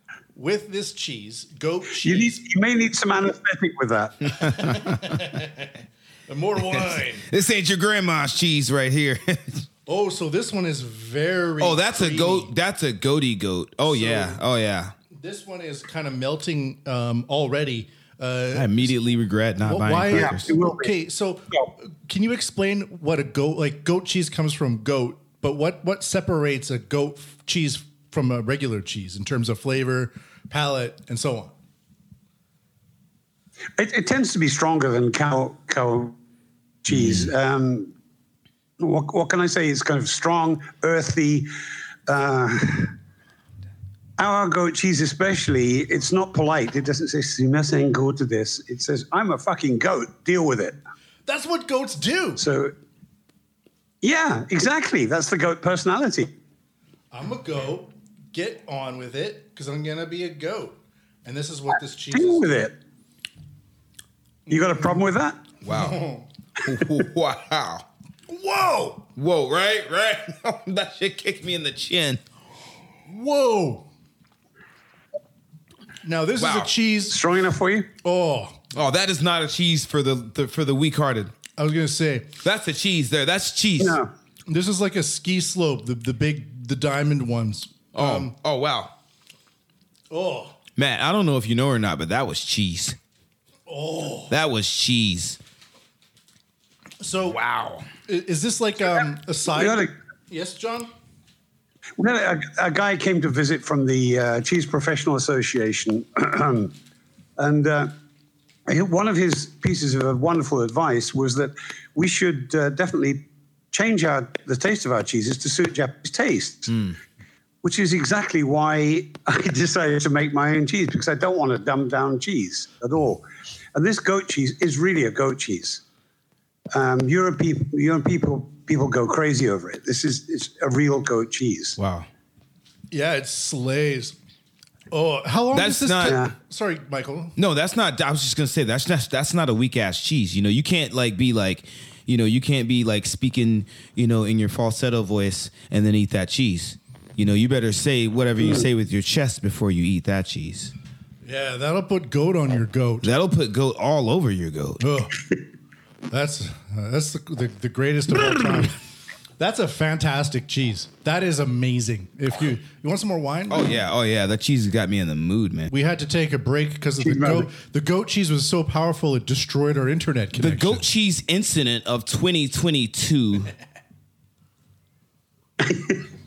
with this cheese, goat You, need, cheese, you may need some anesthetic with that. and more wine. this ain't your grandma's cheese right here. Oh, so this one is very. oh, that's a creamy. goat. That's a goaty goat. Oh yeah. Oh yeah. This one is kind of melting um, already. Uh, I immediately regret not wh- buying why? Yeah, crackers. it will be. Okay, so Yeah. can you explain what a goat like goat cheese comes from goat, but what what separates a goat f- cheese from a regular cheese in terms of flavor, palate, and so on? It, it tends to be stronger than cow cow cheese. Um, what, what can I say? It's kind of strong, earthy. Uh, our goat cheese, especially, it's not polite. It doesn't say "sumimasen go to this." It says "I'm a fucking goat. Deal with it." That's what goats do. So, yeah, exactly. That's the goat personality. I'm a goat. Get on with it because I'm gonna be a goat. And this is what this cheese Deal with is. it. You got a problem with that? Wow. wow. Whoa! Whoa, right, right. that shit kicked me in the chin. Whoa! Now this is Wow. a cheese. Strong enough for you? Oh, Oh, that is not a cheese for the, the for the weak-hearted. I was gonna say That's a cheese there. That's cheese. No. this is like a ski slope. The the big the diamond ones. Oh, oh wow. Oh, Matt, I don't know if you know or not, but that was cheese. Oh. That was cheese. so wow. Wow. is this like um a We got side? a, Yes, John. we had a, a guy came to visit from the uh, Cheese Professional Association, and uh, he- one of his pieces of wonderful advice was that we should uh, definitely change our, the taste of our cheeses to suit Japanese tastes. Which is exactly why I decided to make my own cheese because I don't want to dumb down cheese at all. And this goat cheese is really a goat cheese. Um, Europe, peop- Europe people people go crazy over it. This is it's a real goat cheese. Wow. Yeah, it slays. Oh, how long does That's this? not- ta- Yeah. Sorry, Michael. No, that's not. I was just gonna say that's not, that's not a weak ass cheese. You know, you can't like be like, you know, you can't be like speaking, you know, in your falsetto voice and then eat that cheese. You know, you better say whatever you say with your chest before you eat that cheese. Yeah, that'll put goat on your goat. That'll put goat all over your goat. Ugh. That's uh, that's the, the, the greatest of all time. That's a fantastic cheese. That is amazing. If you you want some more wine, Oh yeah, oh yeah. That cheese has got me in the mood, man. we had to take a break because the Cheese magic. goat the goat cheese was so powerful it destroyed our internet The connection. goat cheese incident of 2022.